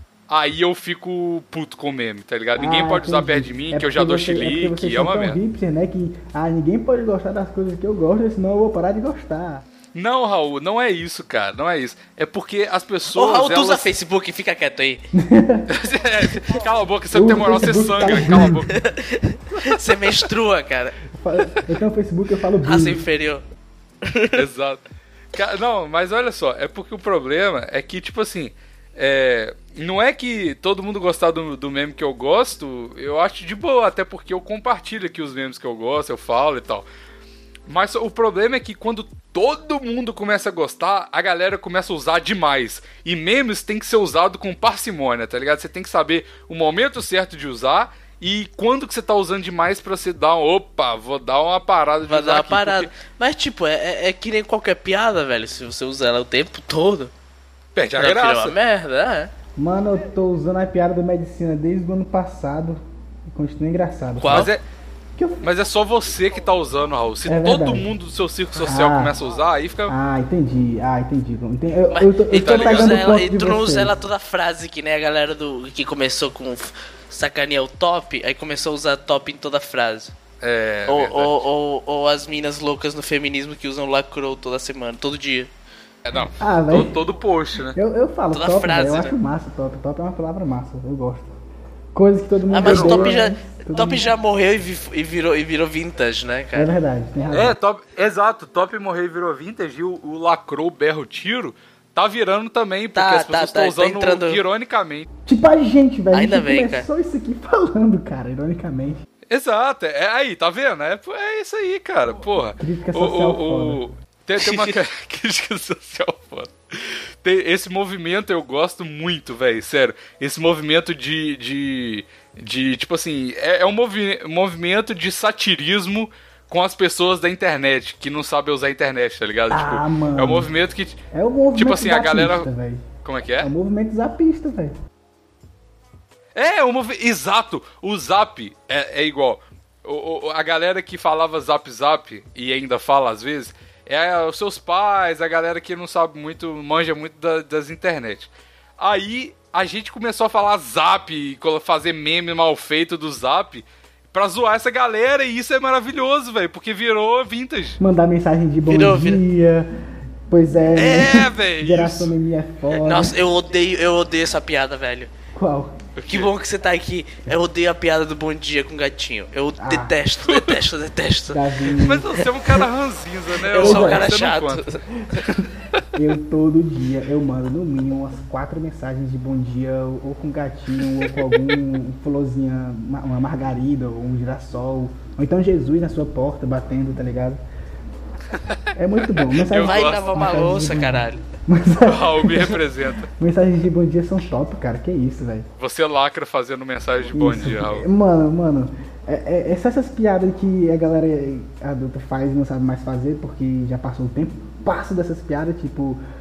aí eu fico puto com o meme, tá ligado? Ninguém Ah, pode usar entendi. perto de mim, É que eu já porque dou você- é porque chilique, vocês é uma são tão merda. hipster, né? Que, ah, ninguém pode gostar das coisas que eu gosto, senão eu vou parar de gostar. Não, Raul, não é isso, cara. Não é isso. É porque as Ô, pessoas. Raul, tu usa elas... Facebook, fica quieto aí. É, cala a boca, você não tem moral, você Facebook tá sangra. ruim. Cala a boca. Você menstrua, cara. Eu, falo, eu tenho um Facebook, eu falo Ah, Raça bullying. inferior. Exato. Ca- Não, mas olha só, é porque o problema é que, tipo assim, é, não é que todo mundo gostar do, do meme que eu gosto, eu acho de boa, até porque eu compartilho aqui os memes que eu gosto, eu falo e tal. Mas o problema é que quando todo mundo começa a gostar, a galera começa a usar demais. E memes tem que ser usado com parcimônia, tá ligado? Você tem que saber o momento certo de usar e quando que você tá usando demais pra você dar um, opa, vou dar uma parada de Vai usar dar uma aqui, porque- parada. Mas, tipo, é, é- é que nem qualquer piada, velho. Se você usa ela o tempo todo, Perde a ela vira graça. uma merda, é. Mano, eu tô usando a piada da medicina desde o ano passado. E continua engraçado. Qual? Mas é, Que eu- mas é só você que tá usando, Raul. Se É todo verdade. mundo do seu círculo social Ah. começa a usar, aí fica. Ah, entendi. Ah, entendi. entendi. Eu, Mas, eu tô, eu e tô tá tu não pegando usa o ponto ela, e de tu não usa vocês. ela toda frase, que nem a galera do que começou com f- sacaneia o top, aí começou a usar top em toda frase. É, ou, verdade. ou, ou, ou as minas loucas no feminismo que usam lacrou toda semana, todo dia. É, não. Ah, todo, velho. todo post, né? Eu, eu falo Toda top, frase, velho, eu né? acho massa top. Top é uma palavra massa, eu gosto. Coisa que todo mundo Ah, mas odeia, top já, mas né? todo top mundo- já morreu e, vi- e virou, e virou vintage, né, É cara? verdade, tem razão. É, top, exato. Top morreu e virou vintage. E o, o lacrou, berro, tiro. Tá virando também, porque Tá, as pessoas tá, tá, estão tá usando entrando. ironicamente. Tipo a gente, velho. Ainda a gente bem, começou isso aqui falando, cara, ironicamente. Exato. É aí, tá vendo? É, é isso aí, cara. Porra. Crítica social Tem, tem uma ca- crítica social foda. Tem- esse movimento eu gosto muito, velho, sério. Esse movimento de. de, de tipo assim, é, é um movi- movimento de satirismo com as pessoas da internet, que não sabem usar a internet, tá ligado? Ah, tipo, É um mano. movimento que. É o movimento Tipo assim, a zapista, galera- velho. Como é que É o é? movimento zapista, velho. É, um movi- exato. O zap é, é igual. O- o- a galera que falava zap zap e ainda fala às vezes é os seus pais, a galera que não sabe muito, manja muito da- das internet. Aí a gente começou a falar zap, e colo- fazer meme mal feito do zap pra zoar essa galera e isso é maravilhoso, velho, porque virou vintage. Mandar mensagem de bom Virou, dia. virou. Pois é. É, né? velho. Geração isso. meme é foda. Nossa, eu odeio, eu odeio essa piada, velho. Qual? Que bom que você tá aqui. Eu odeio a piada do bom dia com gatinho. Eu Ah. detesto, detesto, detesto. Davi, Mas você é um cara ranzinza, né? Eu sou um Você cara não chato. conta. eu todo dia eu mando no mínimo umas quatro mensagens de bom dia, ou com gatinho, ou com algum florzinha, uma uma margarida, ou um girassol, ou então Jesus na sua porta batendo, tá ligado? É muito bom. Mensagem Eu Vai gosto. lavar uma louça, caralho. Raul me representa. Mensagens de bom dia são top, cara. Que isso, velho. Você lacra fazendo mensagem de bom Isso. dia, Raul. Mano, mano. É, é- é só essas piadas que a galera adulta faz e não sabe mais fazer, porque já passou o tempo. Passo dessas piadas, tipo.